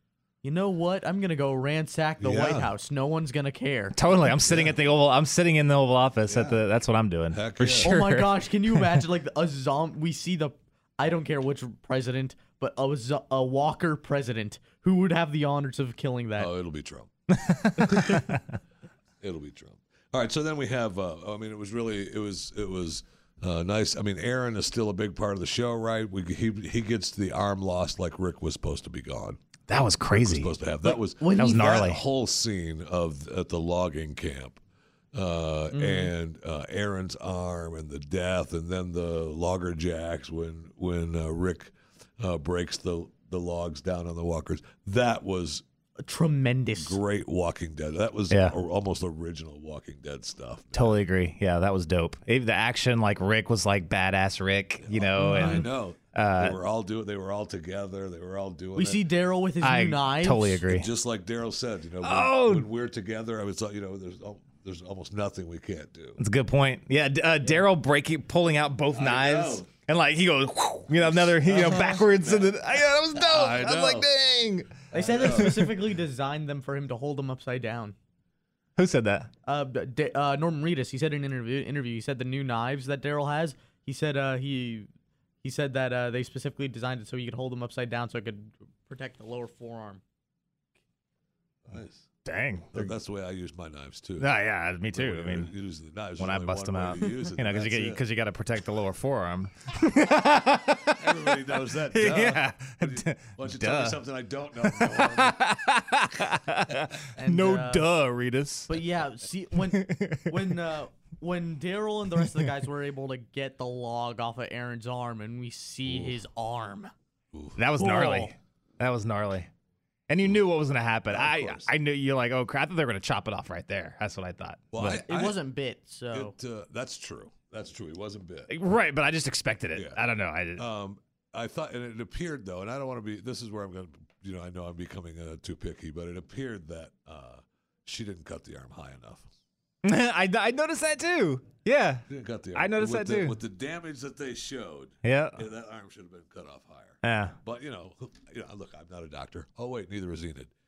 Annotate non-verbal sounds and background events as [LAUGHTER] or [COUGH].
you know what? I'm gonna go ransack the Yeah. White House. No one's gonna [LAUGHS] care. Totally. I'm sitting at the oval. I'm sitting in the Oval Office. At the. That's what I'm doing Heck for yeah. sure. Oh my gosh! Can you imagine [LAUGHS] like a zombie? We see the, I don't care which president, but a zo- a Walker president who would have the honors of killing that. [LAUGHS] Oh, it'll be Trump. [LAUGHS] it'll be Trump. All right. So then we have. Uh, I mean, it was really. It was. It was uh, nice. I mean, Aaron is still a big part of the show, right? We he he gets the arm lost like Rick was supposed to be gone. That Was was crazy. supposed to have that was when That was he- gnarly. that whole scene of at the logging camp. Uh, Mm. And uh, Aaron's arm and the death, and then the logger jacks when when uh, Rick uh, breaks the the logs down on the walkers. That was tremendous. great Walking Dead. That was Yeah. or- almost original Walking Dead stuff. Totally agree. Yeah, that was dope. It- the action, like Rick was like badass Rick, Oh you know, I and know. Uh, they were all doing. They were all together. They were all doing. We it. see Daryl with his I new knives. totally agree. just like Daryl said. You know, when, Oh! when we're together, I was like, you know, there's al- there's almost nothing we can't do. It's a good point. Yeah, d- uh, Daryl breaking, pulling out both knives, know. Uh-huh. and like he goes, you know, another, you know, backwards, and then yeah, that was dope. I I, was like, know. dang. They said they specifically designed them for him to hold them upside down. Who said that? uh, D- D- uh, Norman Reedus. He said in an interview, interview, he said the new knives that Daryl has. He said uh, he he said that uh, they specifically designed it so you could hold them upside down so it could protect the lower forearm. Nice. Dang. Th- That's the way I use my knives too. Yeah, Oh, yeah, me too. I When mean, you use the knives. when I there's only bust one them way out, to you [LAUGHS] use it, know, because you that's get it. because you got to protect the lower forearm. everybody knows that. [LAUGHS] duh. [LAUGHS] Why Yeah. [LAUGHS] don't you- why don't you tell Duh. me something I don't [LAUGHS] know? Norm? And, no uh, duh, Redis. But yeah, see when when uh, when Daryl and the rest of the guys were able to get the log off of Aaron's arm, and we see his arm. That was gnarly. Whoa. That was gnarly. And you knew what was going to happen. I course. I knew you're like, oh crap! I thought they were going to chop it off right there. That's what I thought. Well, But- I- I- It wasn't bit, so it, uh, that's true. That's true. He wasn't bit. right, but I just expected it. Yeah. I don't know. I did. Um, I thought, and it appeared though, and I don't want to be. This is where I'm going. to, You know, I know I'm becoming uh, too picky, but it appeared that uh, she didn't cut the arm high enough. [LAUGHS] I, I noticed that too. Yeah. They got the I noticed with that the- too. With the damage that they showed, Yeah. yeah, that arm should have been cut off higher. Yeah. But you know, you know, look, I'm not a doctor. Oh wait, neither is Enid.